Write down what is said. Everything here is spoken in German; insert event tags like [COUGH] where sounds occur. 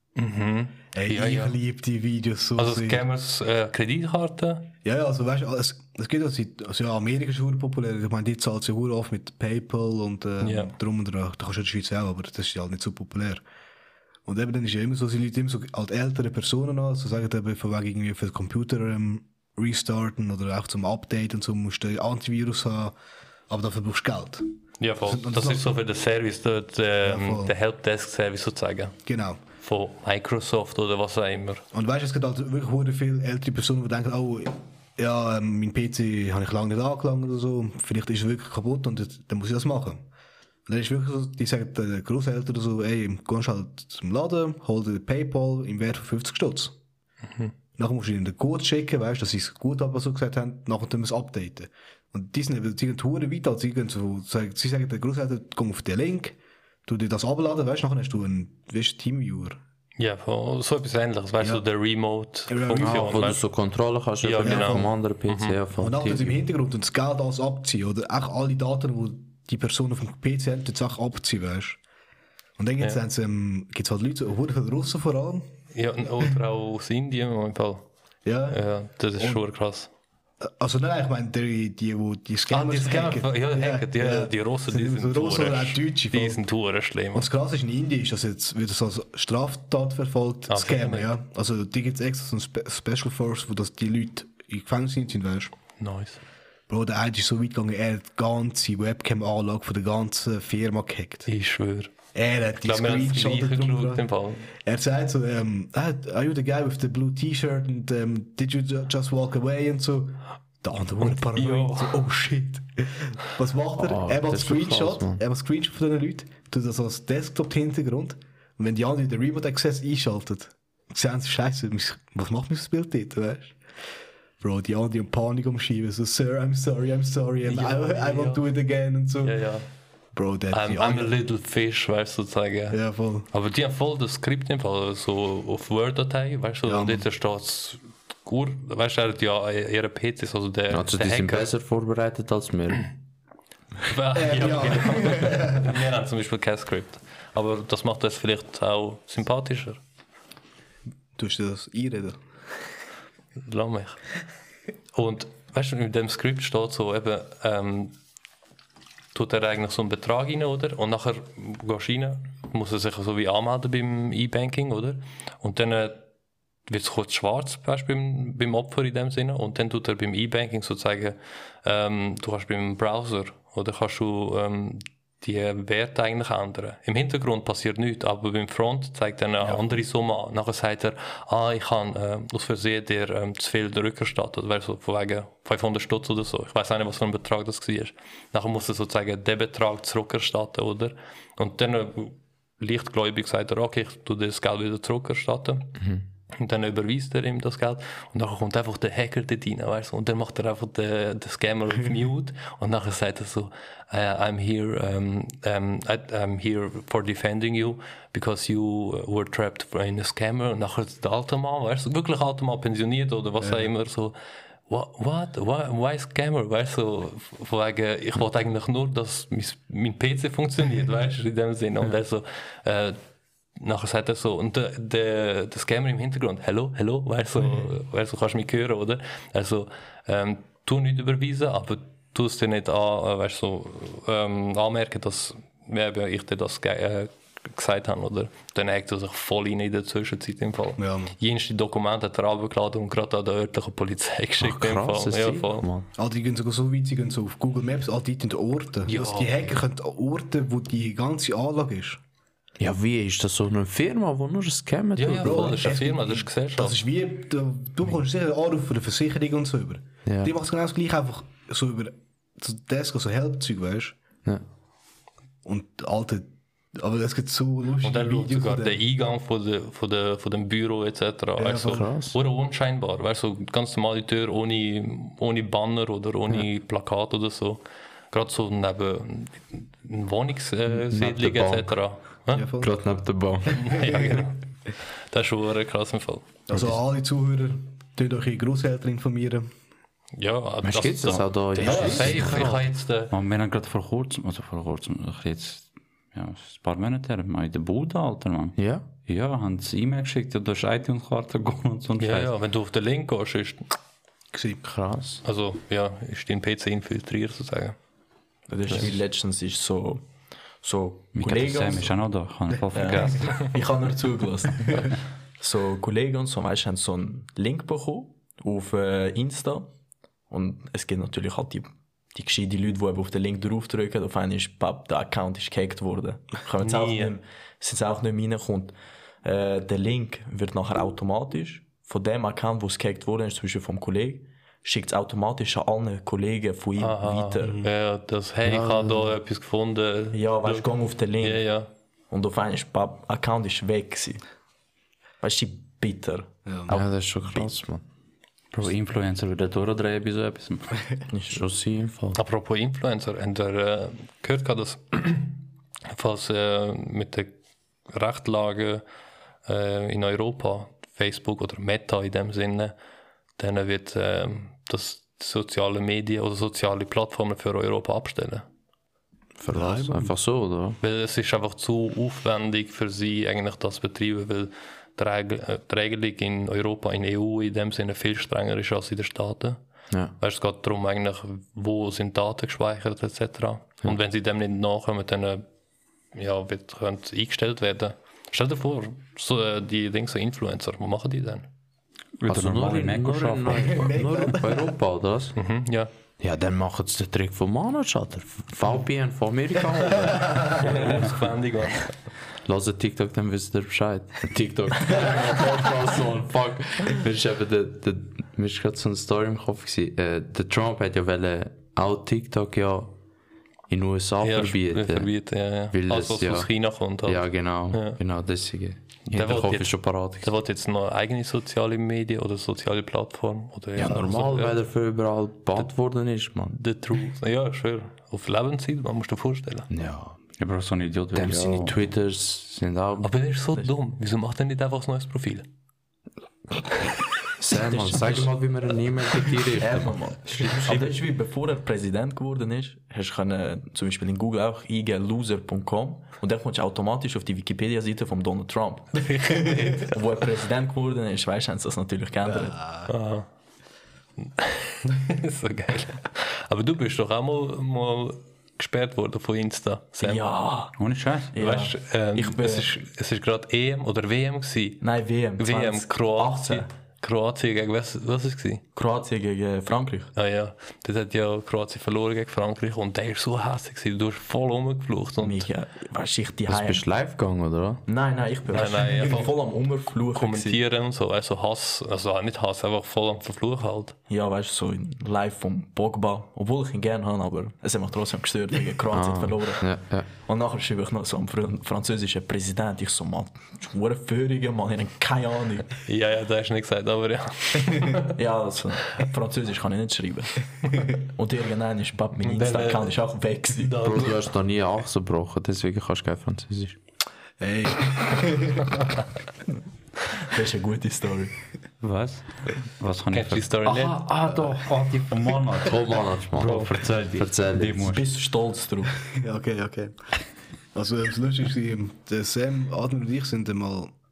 Mhm. Ey, Ja, ich ja. liebe die Videos so Also sehr. Scammers äh, Kreditkarte. Ja, ja, also weißt du, es, es gibt also, also ja, Amerika ist verdammt populär. Ich meine, die zahlt ja verdammt oft mit PayPal und äh, Ja. drum und dran. Da kannst du in der Schweiz auch, aber das ist ja halt nicht so populär. Und eben dann ist ja immer so, sie Leute immer so halt ältere Personen an, so sagen eben von wegen irgendwie für den Computer ähm, restarten oder auch zum Update und so musst du Antivirus haben, aber dafür brauchst du Geld. Ja, voll. Und- und Das das- ist so für den Service, dort, ähm, Ja, voll. der Helpdesk-Service sozusagen. Genau. Von Microsoft oder was auch immer. Und weißt du, es gibt halt wirklich hure viele ältere Personen, die denken, oh, ja, ähm, mein PC habe ich lange nicht angelangt oder so, vielleicht ist er wirklich kaputt und das- dann muss ich das machen. Und dann ist wirklich so, die sagen den Großeltern oder so, ey, gehst halt zum Laden, hol dir PayPal im Wert von 50 Stutz. Nachher musst du ihnen den Code schicken, weißt du, dass sie es gut haben, was sie gesagt haben, nachher tun wir es updaten. Und die sind eben, die gehen hure weit, also sie gehen so, sagen- sie sagen den Großeltern, geh auf den Link, du dir das abladen, weißt du, nachher hast du einen, weißt du, Teamviewer. Ja, voll. so etwas ähnliches. Weißt du, der Ah, wo Remote-Funktion. du weißt du? so Kontrolle kannst Ja, über genau. Mhm. vom anderen PC. Ja, vom Und dann Team. im Hintergrund und das Geld alles abziehen, oder? Auch alle Daten, die die Person auf dem PC hat, die Sache abziehen, weißt Und dann gibt's dann so, ähm, gibt's halt Leute, so, hure viele Russen vor allem. ja, oder auch aus Indien im Fall. Ja. Ja, das ist schon krass. Also nein, ich meine die, die, die, die Ah, Scammers die Scammer, ja, hacken, die, die Russen, die sind Die Russen oder auch die Touren. Deutsche. Die voll. sind Touren schlimm. Und das Krasse ist, in Indien ist das jetzt wieder so als Straftat verfolgt, Ah, Scammer, wirklich? ja. Also die gibt es extra so eine Spe Special Force, wo das die Leute in Gefängnis sind, weißt du. Nice. Bro, der eine ist so weit gegangen, er hat die ganze Webcam-Anlage von der ganzen Firma gehackt. Ich schwöre. Er hat Ich die glaube, wir haben das Screenshots Gleiche geschaut. im gemacht. Fall. Er sagt so, ähm, ah, are you the guy with the blue T-Shirt and ähm, did you ju- just walk away und so. Der andere wurde paranoid. So, oh shit. Was macht er? Ah, er macht das ist schon Screenshot, krass, ne? Mann. er macht Screenshot von den Leuten, tut das als Desktop-Hintergrund und wenn die anderen den Remote Access einschaltet, sehen sie, scheiße, was macht mir das Bild dort, weißt du? Bro, die anderen in Panik umschieben, so, Sir, I'm sorry, I'm sorry, and I, I won't do it again und so. Ja, ja. Bro, der hat I'm, die Ähm, I'm a anderen. little fish, weißt du, sozusagen. Ja, voll. Aber die haben voll das Skript im Fall, so auf Word-Datei, weißt du, Ja, und dort steht es gut, weißt du, er hat ja ihre PCs, also der, Also, der Mhm. die sind Hacker. besser vorbereitet als wir. [LAUGHS] ja, ja. genau. Wir haben zum Beispiel kein Skript. Aber das macht es vielleicht auch sympathischer. Tust du das einreden? Lass mich. Und weißt du, in dem Skript steht so eben, ähm, tut er eigentlich so einen Betrag rein, oder? Und nachher gehst du rein, muss er sich so wie anmelden beim E-Banking, oder? Und dann äh, wird es kurz schwarz, weißt du, beim, beim Opfer in dem Sinne. Und dann tut er beim E-Banking sozusagen, ähm, du kannst beim Browser, oder kannst du ähm, die Werte eigentlich ändern. Im Hintergrund passiert nichts, aber beim Front zeigt er eine andere Summe an. Nachher sagt er, ah, ich habe äh, aus Versehen dir ähm, zu viel rückerstattet, wäre so von wegen 500 Stutz oder so. Ich weiß nicht, was für ein Betrag das war. Nachher muss er sozusagen den Betrag zurückerstatten, oder? Und dann äh, leichtgläubig sagt er, okay, ich tue dir das Geld wieder zurückerstatten. Und dann überweist er ihm das Geld. Und dann kommt einfach der Hacker dort rein, weißt du? Und dann macht er einfach den, den Scammer auf Mute. Und nachher sagt er so, "Äh, I'm here, ähm, ähm, I- I'm here for defending you, because you were trapped in a scammer. Und nachher der alte Mann, weißt du, wirklich alte Mann, pensioniert oder was auch immer, so, "Wha- what, why, why scammer, weißt du? So, von wegen, ich wollte eigentlich nur, dass mein, mein PC funktioniert, weißt du, in dem Sinne. Und er so, äh, nachher sagt er so, und der, der, der Scammer im Hintergrund, hello, hello, weißt du, Mhm. weißt du, kannst mich hören, oder? Also, ähm, tu nicht überweisen, aber tu es dir nicht an, äh, weißt du, so, ähm, anmerken, dass eben ich dir das ge- äh, gesagt habe, oder? Dann hängt er sich voll rein in der Zwischenzeit im Fall. Ja, Mann. Jenste Dokument hat er abgeladen und gerade an der örtlichen Polizei geschickt Krass, im das Fall. Ja, sieht voll. man. All die gehen sogar so weit, sie gehen so auf Google Maps, all die in Orte. Ja. Also die Hacker können an Orte, wo die ganze Anlage ist. Ja, wie ist das so eine Firma, die nur Scammer Ja, ja, tut? voll, das ist eine es- Firma, das ist Das Gesellschaft. ist wie, du, du bekommst sicher einen Anruf von der Versicherung und so über. Ja. Die machen es genau das gleiche, einfach so über so Desk, so Helpzeug, weißt Ja. du. Und alte, aber das gibt so lustige Und dann schaut sogar von der denen. Eingang von, der, von, der, von dem Büro etc. Ja, so, krass. Oder unscheinbar. Weißt du, so ganz normale Tür ohne, ohne Banner oder ohne Plakat oder so. Gerade so neben einer Wohnungssiedlung der etc. Hä? Ja, voll. Gerade neben der Bank. [LAUGHS] ja, genau. Das ist schon ein krasser Fall. Also alle Zuhörer, tut euch ihre Großeltern informieren. Ja, aber Weißt du, gibt's das auch da? Ja, safe. Ich habe jetzt den. Maar wir haben gerade vor kurzem, also vor kurzem, ich jetzt, ja, ein paar Monate her, mal in der Bude, Alter, Mann. Ja? Ja, haben sie E-Mail geschickt, ja, du hast iTunes-Karte gegangen und so ein Ja, Scheiß. ja, wenn du auf den Link gehst, ist, Gesehen. Krass. also, ja, ist dein PC infiltriert sozusagen. Das ist wie letztens ist so. So, Mein Kollege Kollege und Sam ist so. auch noch da, ich habe ihn voll Ja, vergessen. ich habe nur zugelassen. [LAUGHS] so, Kollegen und so, weißt du, haben so einen Link bekommen auf äh, Insta. Und es gibt natürlich halt die, die gescheiten Leute, die eben auf den Link draufdrücken. Auf einmal ist, papp, der Account ist gehackt worden. Können jetzt auch Nie. nicht, mehr- sind auch nicht mehr reinkommt. Äh, der Link wird nachher automatisch von dem Account, wo es gehackt wurde, ist zum Beispiel vom Kollegen, schickt es automatisch an alle Kollegen von ihm weiter. Ja, das, hey, ich habe da etwas gefunden. Mhm. Ja, weißt du, Schau. geh auf den Link. Ja, ja. Und auf einmal ist der Account ist weg. Gewesen. Weißt du, bitter. Ja, das ist schon krass, Mann. Bro, Influencer würden durchdrehen bei so etwas. Schon sein Fall. Apropos Influencer, habt ihr äh, gehört, gehabt, dass [CLEARS THROAT] falls äh, mit der Rechtlage äh, in Europa, Facebook oder Meta in dem Sinne, dann wird ähm, das soziale Medien oder soziale Plattformen für Europa abstellen. Für was? Einfach so, oder? Weil es ist einfach zu aufwendig für sie eigentlich das zu betreiben, weil die Regel- äh, die Regelung in Europa, in EU in dem Sinne viel strenger ist als in den Staaten. Ja. Weißt, es geht darum eigentlich, wo sind Daten gespeichert etc. Und wenn sie dem nicht nachkommen, dann äh, ja, wird, könnte eingestellt werden. Stell dir vor, so, äh, die Dings, so Influencer, was machen die dann? Also nur in, nur in, nur in Europa, oder was? Hm, ja. Mhm, Ja, dann machen sie den Trick von Manager. VPN von Amerika. [LAUGHS] Lass einen TikTok, dann wisst ihr Bescheid. [LAUGHS] TikTok. Podcast, Mann, fuck. Mir ist eben der, der, mir ist gerade so eine Story im Kopf gewesen. Äh, der Trump hat ja wollen, auch TikTok ja in den USA Ja, verbieten. verbieten ja, ja. Weil also, äh, es, was ja. aus China kommt. Halt. Ja, genau. Ja. Genau, deswegen. Der Der Kopf wollte ist schon parat. gewesen. Der will jetzt noch eigene soziale Medien oder soziale Plattform. Oder also, Ja, normal, weil er für überall gebannt worden ist, Mann. The Truth. Ja, schwer. Auf Lebenszeit, man muss dir vorstellen. Ja. Ich brauche so einen Idiot. Dem wie- seine Twitters sind auch. Aber der ist so dumm. Wieso macht er nicht einfach ein neues Profil? [LAUGHS] Sam, Mann, sag mal, wie man eine E-Mail [LAUGHS] diktiert. Eben, Mann. Aber das ist wie, bevor er Präsident geworden ist, hast du können, zum Beispiel in Google auch eingeben loser.com und dann kommst du automatisch auf die Wikipedia-Seite von [LAUGHS] Donald Trump. und wo er Präsident geworden ist, weißt du, haben sie das natürlich geändert. Ah, so geil. Aber du bist doch auch mal, mal gesperrt worden von Insta. Sam. Ja. Ohne Scheiß. ja. Weißt du, ähm, Ich bin- es ist, es ist gerade EM oder WM gewesen. Nein, WM. WM, 2018. Kroatien. Kroatien gegen was, was ist es? gewesen? Kroatien gegen äh, Frankreich. Ah ja, das hat ja Kroatien verloren gegen Frankreich und der ist so hässlich gewesen. Du hast voll rumgeflucht und Mich, ja, weißt du, ich die Du bist live gegangen, oder? Nein, nein, ich bin Nein, nein, [LAUGHS] ich einfach bin voll am Umfluchen. kommentieren und so, also Hass, also nicht Hass, einfach voll am Verfluchen halt. Ja, weißt du, so in live vom Pogba. Obwohl ich ihn gerne habe, aber es hat mich trotzdem gestört, wegen Kroatien hat verloren. Ah, Ja, ja. Und nachher schreibe ich noch so einen fr französischen Präsident. Ich so, Mann, das ist ein Führiger, Mann, ich habe keine Ahnung. Ja, ja, das hast du nicht gesagt, aber ja. ja, also, Französisch kann ich nicht schreiben. [LAUGHS] Und irgendwann ist Pap, mein Und dann, Insta-Account ist auch weg. gewesen. Bro, du hast äh, da nie Achse gebrochen, deswegen kannst du kein Französisch. Hey, Das ist eine gute Story. Was? Was kann Kennst du die ich ver- Story nicht? Ah, ah, doch, ah, die von Monat. Oh Mann, Mann. Bro, erzähl dir. Erzähl Die dir. musst Bist du stolz drauf? ja, okay, okay. Also, es war lustig. gewesen. Der Sam, Adam und ich sind einmal